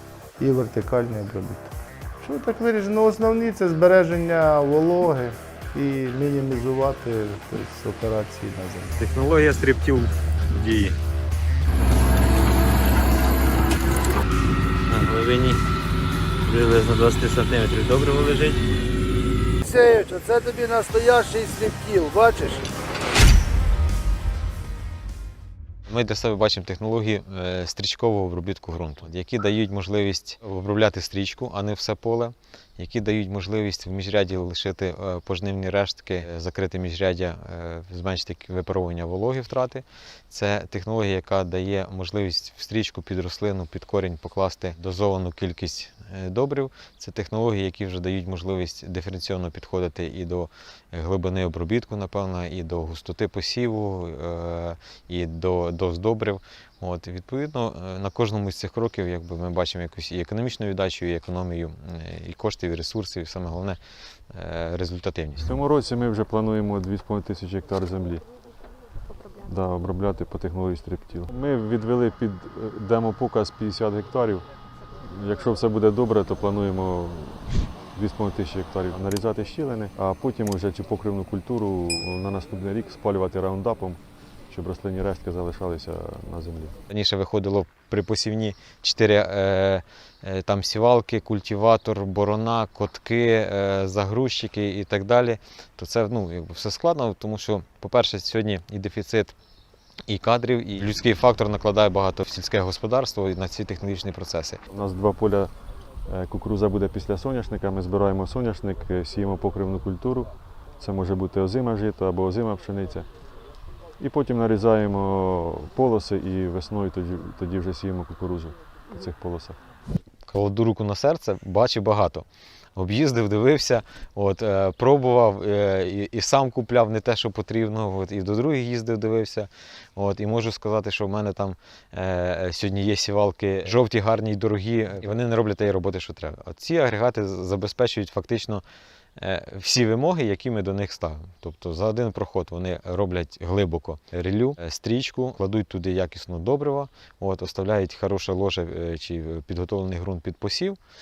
і вертикальний обробіток. Що так вирішено? Ну, основні це збереження вологи і мінімізувати тобто, операції на землі. Технологія стрибків в дії. На глибині приблизно 20 см добре лежить. Сеюч, оце тобі настоящий сліпкіл, бачиш? Ми для себе бачимо технології е, стрічкового обробітку ґрунту, які дають можливість обробляти стрічку, а не все поле, які дають можливість в міжряді лишити е, пожнивні рештки, е, закрити міжряддя, зменшити випаровування вологи втрати. Це технологія, яка дає можливість в стрічку під рослину, під корінь покласти дозовану кількість добрив. Це технології, які вже дають можливість диференційно підходити і до е, глибини обробітку, напевно, і до густоти посіву, е, і до доз добрив. От, відповідно, е, на кожному з цих кроків якби, ми бачимо якусь і економічну віддачу, і економію е, і коштів, і ресурсів, і саме головне е, результативність. В цьому році ми вже плануємо 2,5 тисячі гектар землі да, обробляти по технології стріптіл. Ми відвели під е, демопоказ 50 гектарів. Якщо все буде добре, то плануємо 2,5 тисячі гектарів нарізати щілини, а потім вже цю покривну культуру на наступний рік спалювати раундапом, щоб рослинні рештки залишалися на землі. Раніше виходило при посівні чотири е, е, там сівалки, культиватор, борона, котки, е, загрузчики і так далі. То це ну, все складно, тому що, по-перше, сьогодні і дефіцит і кадрів, і людський фактор накладає багато в сільське господарство і на ці технологічні процеси. У нас два поля е, кукуруза буде після соняшника. Ми збираємо соняшник, е, сіємо покривну культуру. Це може бути озима жито або озима пшениця. І потім нарізаємо полоси і весною тоді, тоді вже сіємо кукурузу в цих полосах. Кладу руку на серце, бачив багато. Об'їздив, дивився, от, е, пробував е, і, і сам купляв не те, що потрібно, от, і до других їздив, дивився. От, і можу сказати, що в мене там е, сьогодні є сівалки жовті, гарні й дорогі, і вони не роблять тієї роботи, що треба. От ці агрегати забезпечують фактично всі вимоги, які ми до них ставимо. Тобто за один проход вони роблять глибоко рілю, е, стрічку, кладуть туди якісно добрива, от, оставляють хороше ложе е, чи підготовлений ґрунт під посів.